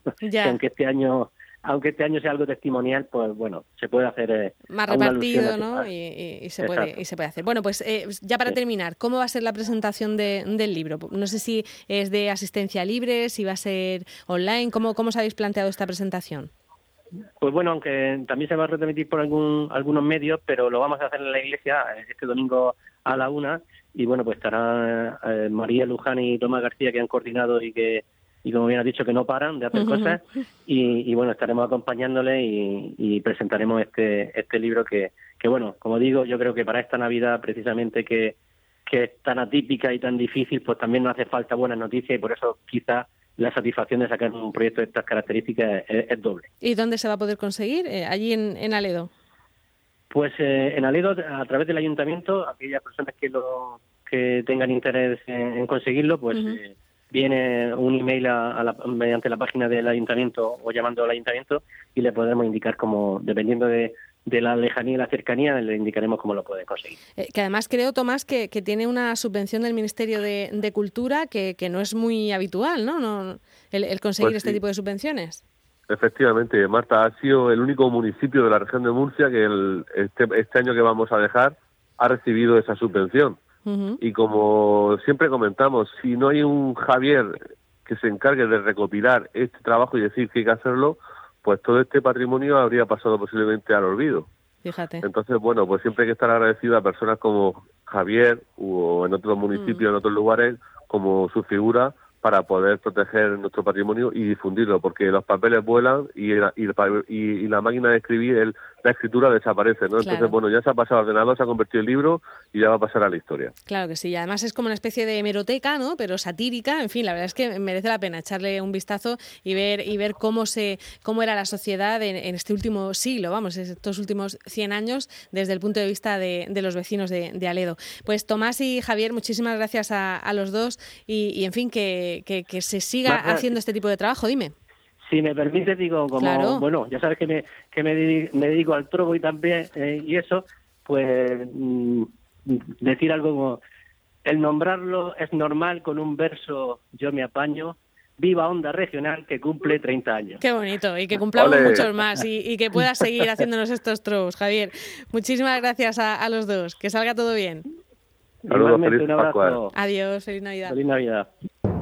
que aunque este año aunque este año sea algo testimonial, pues bueno, se puede hacer eh, más repartido, ¿no? Y, se puede, y se puede hacer. Bueno, pues eh, ya para terminar, ¿cómo va a ser la presentación del libro? No sé si es de asistencia libre, si va a ser online, ¿cómo, cómo os habéis planteado esta presentación? Pues bueno, aunque también se va a retransmitir por algún, algunos medios, pero lo vamos a hacer en la iglesia eh, este domingo a la una y bueno, pues estará María Luján y Tomás García que han coordinado y que y como bien has dicho que no paran de hacer cosas y, bueno estaremos acompañándole y, presentaremos este este libro que, que bueno como digo yo creo que para esta navidad precisamente que que es tan atípica y tan difícil pues también nos hace falta buenas noticias y por eso quizá la satisfacción de sacar un proyecto de estas características es, doble. ¿Y dónde se va a poder conseguir? Eh, allí en, en, Aledo. Pues eh, en Aledo, a través del ayuntamiento, aquellas personas que lo que tengan interés en, conseguirlo, pues eh, viene un email a, mediante la página del ayuntamiento o llamando al ayuntamiento y le podremos indicar cómo, dependiendo de, la lejanía y la cercanía, le indicaremos cómo lo puede conseguir. Eh, que además creo, Tomás, que, tiene una subvención del Ministerio de, Cultura que, no es muy habitual, ¿no? no el, conseguir pues este tipo de subvenciones. Efectivamente, Marta, ha sido el único municipio de la región de Murcia que este, este año que vamos a dejar ha recibido esa subvención. Y como siempre comentamos, si no hay un Javier que se encargue de recopilar este trabajo y decir que hay que hacerlo, pues todo este patrimonio habría pasado posiblemente al olvido. Fíjate. Entonces, bueno, pues siempre hay que estar agradecido a personas como Javier o en otros municipios, en otros lugares, como su figura, para poder proteger nuestro patrimonio y difundirlo, porque los papeles vuelan y, y, la máquina de escribir, la escritura desaparece, ¿no? Entonces, bueno, ya se ha pasado al ordenador, se ha convertido en libro y ya va a pasar a la historia. Claro que sí, además es como una especie de hemeroteca, ¿no? Pero satírica, en fin, la verdad es que merece la pena echarle un vistazo y ver y ver cómo se cómo era la sociedad en, este último siglo, vamos, estos últimos 100 años desde el punto de vista de, los vecinos de, Aledo. Pues Tomás y Javier, muchísimas gracias a, los dos y, en fin, que, que, se siga haciendo este tipo de trabajo, dime. Si me permite, digo, como, bueno, ya sabes que me, que me, dedico al trobo y también, eh, y eso, pues mm, decir algo como, el nombrarlo es normal con un verso, yo me apaño, viva Onda Regional que cumple 30 años. Qué bonito, y que cumplamos muchos más y, y, que puedas seguir haciéndonos estos trobos, Javier. Muchísimas gracias a, los dos, que salga todo bien. Saludos, feliz un abrazo. Adiós, feliz Navidad. Feliz Navidad.